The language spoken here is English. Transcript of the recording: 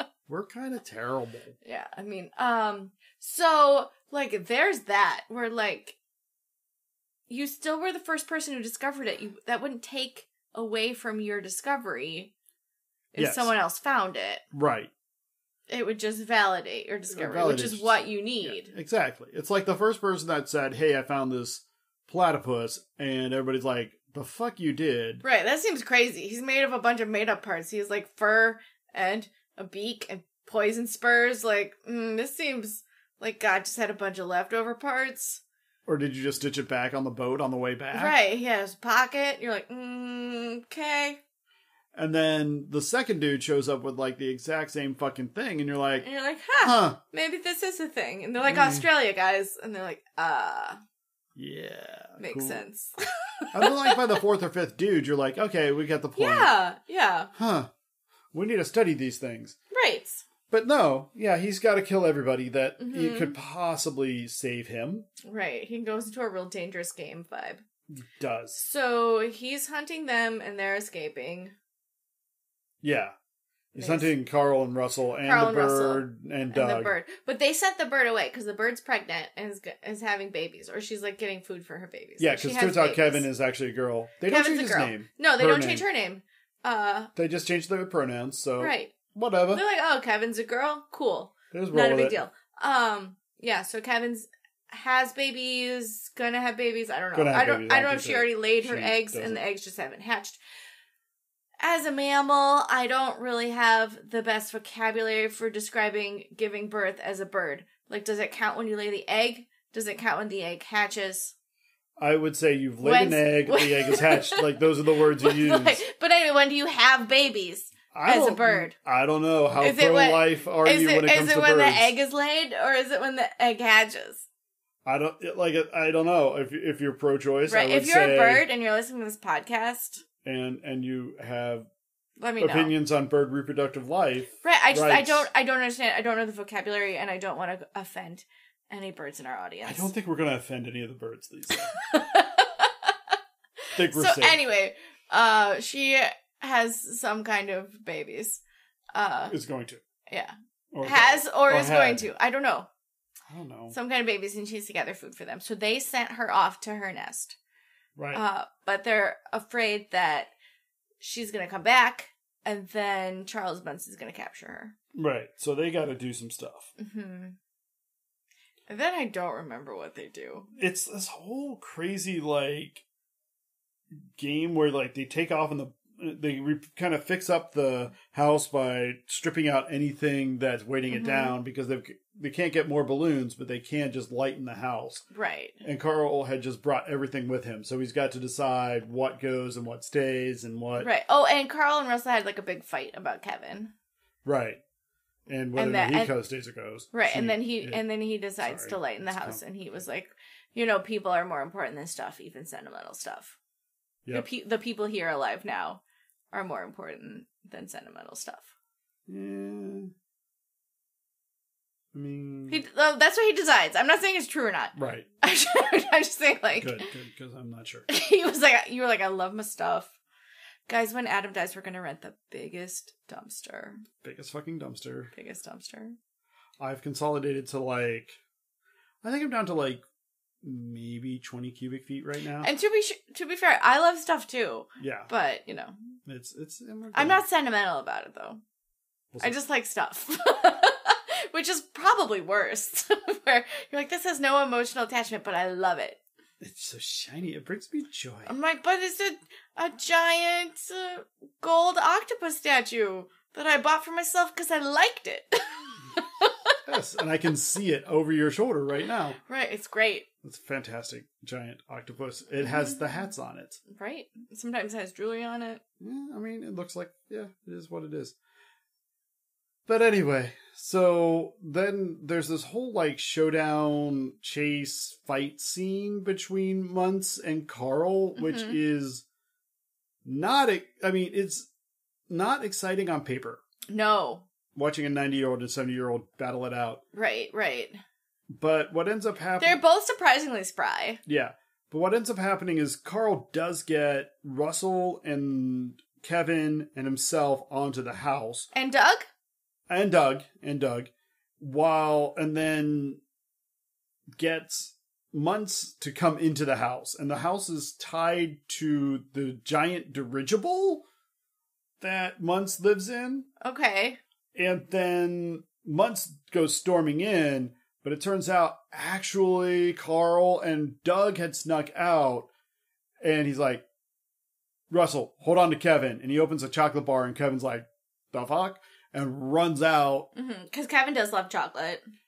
we're kind of terrible. Yeah, I mean, um, so like there's that where like you still were the first person who discovered it. You that wouldn't take away from your discovery if Yes. someone else found it. Right. it would just validate your discovery, validate which is just- what you Yeah, need. exactly. It's like the first person that said, hey, I found this platypus, and everybody's like, the fuck you did. Right, that seems crazy. He's made of a bunch of made up parts. He has like fur and a beak and poison spurs. Like, mm, this seems like God just had a bunch of leftover parts. Or did you just stitch it back on the boat on the way back? Right, he has a pocket. You're like, mm, okay. And then the second dude shows up with like the exact same fucking thing, and you're like, And you're like, huh, huh. maybe this is a thing. And they're like, Mm. Australia, guys. And they're like, ah, Yeah. makes cool. sense. and then like by the fourth or fifth dude, you're like, okay, we got the point. yeah, yeah. Huh. We need to study these things. Right. But no, yeah, he's got to kill everybody that he Mhm. could possibly save him. Right. He goes into a real dangerous game vibe. Does. So he's hunting them and they're escaping. Yeah. He's Nice. hunting Carl and Russell and Carl the and Russell. bird and Doug. And the bird. But they sent the bird away because the bird's pregnant and is, g- is having babies, or she's like getting food for her babies. Yeah, Like, she because has turns out babies. Kevin is actually a girl. They don't change Kevin's a his girl. name. No, they Her don't change name. Oh. her name. Uh, They just changed their pronouns, so right. whatever. They're like, oh, Kevin's a girl. Cool. They just roll Not a with big it. deal. Um, yeah. So Kevin's has babies, gonna have babies. I don't know. Gonna have I don't. babies. I I don't know think if she that already laid her she eggs doesn't. and the eggs just haven't hatched. As a mammal, I don't really have the best vocabulary for describing giving birth as a bird. Like, does it count when you lay the egg? Does it count when the egg hatches? I would say you've laid an When's- egg, the egg is hatched. Like those are the words you use. Like, but anyway, when do you have babies? I as a don't- bird. I don't know how Is it when- pro-life are Is you it when it is comes it to when birds. the egg is laid, or is it when the egg hatches? I don't it- like. I don't know if you- if you're pro-choice. I Right. would If you're say, a bird and you're listening to this podcast, and and you have let me know. opinions on bird reproductive life, Right. I just I rights. don't I don't understand. I don't know the vocabulary, and I don't want to offend any birds in our audience. I don't think we're going to offend any of the birds. These. days. think we're so safe. anyway, uh, she has some kind of babies. Uh, is going to yeah, or has or, Or is going had. to. I don't know. I don't know. Some kind of babies, and she needs to gather food for them. So they sent her off to her nest. right. Uh, but they're afraid that she's gonna come back and then Charles Benson's gonna capture her. Right. So they got to do some stuff. hmm And then I don't remember what they do. It's this whole crazy like game where like they take off and the they re- kind of fix up the house by stripping out anything that's weighting Mhm. it down because they they can't get more balloons, but they can just lighten the house. Right. And Carl had just brought everything with him, so he's got to decide what goes and what stays and what Right. Oh, and Carl and Russell had like a big fight about Kevin. right. and whether And that- the, he and- goes stays or goes. Right, She- and then he yeah. and then he decides Sorry, to lighten the it's house, com- and he was like, you know, people are more important than stuff, even sentimental stuff. Yep. The, pe- the people here alive now are more important than sentimental stuff. Yeah. I mean, He, oh, that's what he decides. I'm not saying it's true or not. right. I'm just, I'm just saying like Good, good, because I'm not sure. he was like you were like I love my stuff, guys. When Adam dies, we're gonna rent the biggest dumpster, Biggest fucking dumpster. biggest dumpster. I've consolidated to like, I think I'm down to like maybe 20 cubic feet right now. And to be sh- to be fair, I love stuff too, yeah, but you know, it's it's. I'm not sentimental about it though. I just like stuff. Which is probably worse. where you're like, this has no emotional attachment, but I love it. It's so shiny. It brings me joy. I'm like, but it's a, a giant uh, gold octopus statue that I bought for myself because I liked it. yes, and I can see it over your shoulder right now. right, it's great. It's a fantastic giant octopus. It has the hats on it. Right? Sometimes it has jewelry on it. Yeah, I mean, it looks like yeah, it is what it is. But anyway, so then there's this whole like showdown chase fight scene between Munts and Carl, which Mhm. is not. ex- I mean, it's not exciting on paper. No. Watching a 90 year old and 70 year old battle it out, Right, right. but what ends up happening? They're both surprisingly spry. Yeah. But what ends up happening is Carl does get Russell and Kevin and himself onto the house And Doug? and Doug and Doug while and then gets months to come into the house and the house is tied to the giant dirigible that months lives in Okay. and then months goes storming in but it turns out actually carl and doug had snuck out and he's like russell hold on to kevin and he opens a chocolate bar and kevin's like the fuck and runs out Because Mm-hmm. Kevin does love chocolate.